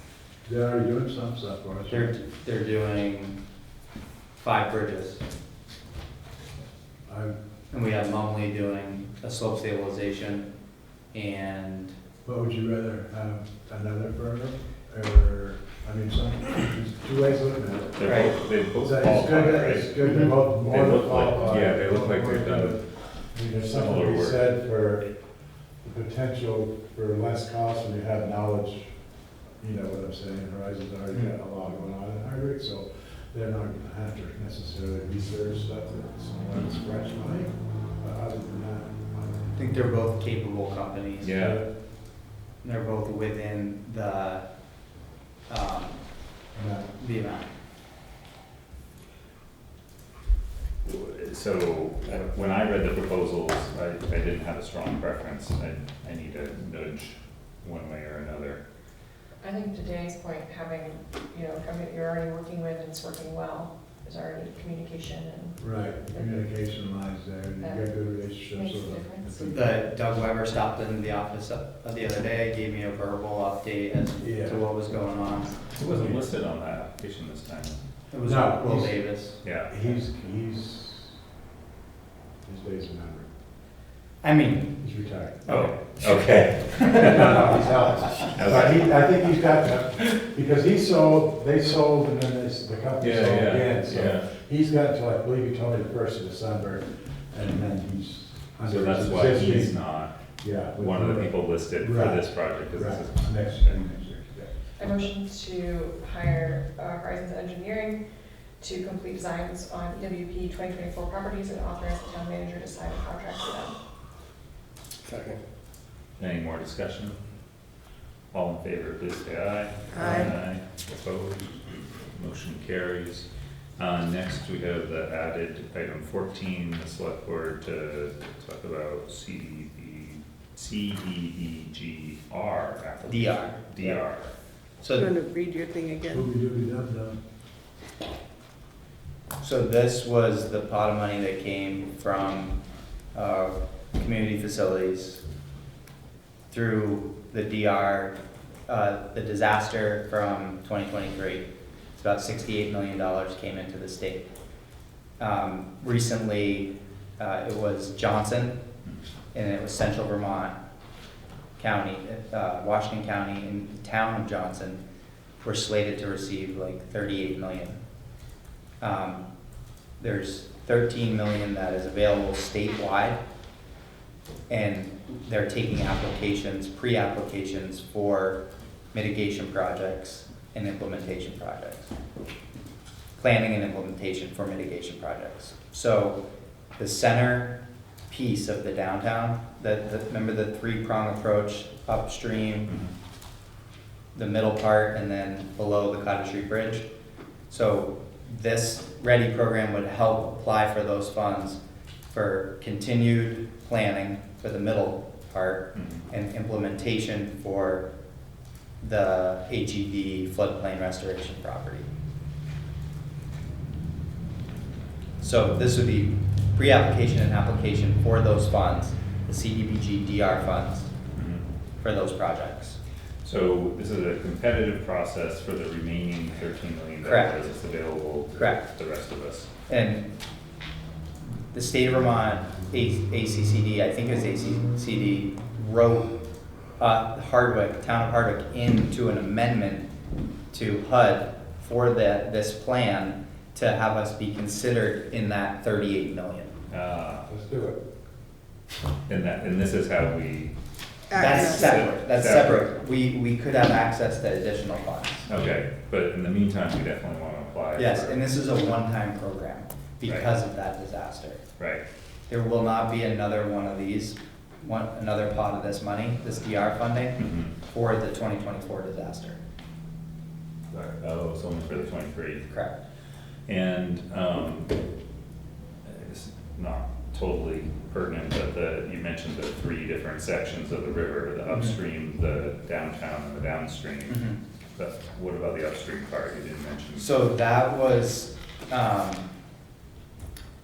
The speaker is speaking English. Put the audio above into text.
they are doing some stuff for us. They're, they're doing five bridges, I, and we have Mumley doing a slope stabilization, and what would you rather, have another firm, or, I mean, some, there's two ways of looking at it. They're both, they both So it's good, qualify, that- it's right? good to both, more They than look like- qualify. yeah, they look like they've done I mean, There's something to be similar work. said for the potential for less cost when you have knowledge, you know what I'm saying, Horizon's already got a lot going on in Hardwick, so they're not gonna have to necessarily research stuff that's someone's fresh money, but other than that. I I think they're both capable companies. Yeah. And They're both within the, um, Yeah. the amount. So uh, when I read the proposals, I, I didn't have a strong preference. I, I need a nudge one way or another. I think to Danny's point, having, you know, company that you're already working with and it's working well, there's already communication and, Right, communication lies there, and you got good relationships Makes a with them. difference. The Doug Weber stopped in the office up- uh, the other day, gave me a verbal update as Yeah. to what was going on. It wasn't listed on that application this time. It was No, Will he's- Davis. Yeah. He's, he's, his days are numbered, I mean, he's retired. Oh, okay. No, no, he's out. But he, I think he's got that, because he sold, they sold and then this, the company sold again, so. He's got until, I believe he told me the first of December, and then he's. So under that's his why existing- he's not Yeah. with one of the her. people listed for Right. this project, because Right, this is. next year, next year, yeah. I motion to hire uh, Horizons Engineering to complete designs on EWP twenty twenty-four properties and authorize the town manager to sign a contract with them. Second. Any more discussion? All in favor, please say aye. Aye. Opposed? Motion carries. Uh, next, we have the added item fourteen, the select board to talk about E, CDB, CDBGR E application. DR. DR. So going to read your thing again. Ooby dooby dum dum. So this was the pot of money that came from, uh, community facilities through the DR, uh, the disaster from twenty twenty-three. It's about sixty-eight million dollars came into the state. Um, recently, uh, it was Johnson, and it was Central Vermont County, uh, Washington County and the town of Johnson were slated to receive like thirty-eight million. Um, There's thirteen million that is available statewide, and they're taking applications, pre-applications for mitigation projects and implementation projects. Planning and implementation for mitigation projects. So the center piece of the downtown, that, that- remember the three-prong approach upstream, Mhm. the middle part and then below the Cottage Street Bridge. So this READY program would help apply for those funds for continued planning for the middle part Mhm. and implementation for the HED floodplain restoration property. So this would be pre-application and application for those funds, the CDBG DR funds Mhm. for those projects. So this is a competitive process for the remaining thirteen million Correct. dollars that's available to Correct. the rest of us. And the state of Vermont, A- ACCD, I think it was ACCD, wrote uh, Hardwick, Town of Hardwick, into an amendment to HUD for the, this plan to have us be considered in that thirty-eight million. Uh, Let's do it. and that, and this is how we, That's Access. separate, that's Separate. separate. We, we could have access to additional funds. okay, but in the meantime, we definitely wanna apply. Yes, for- and this is a one-time program because of that disaster. Right. There will not be another one of these, one, another pot of this money, this DR funding, Mhm. for the twenty twenty-four disaster. Oh, it's only for the twenty-three. Correct. And, um, it's not totally pertinent, but the, you mentioned the three different sections of the river, the Mhm. upstream, the downtown, and the downstream. Mhm. But what about the upstream part you didn't mention? So that was, um,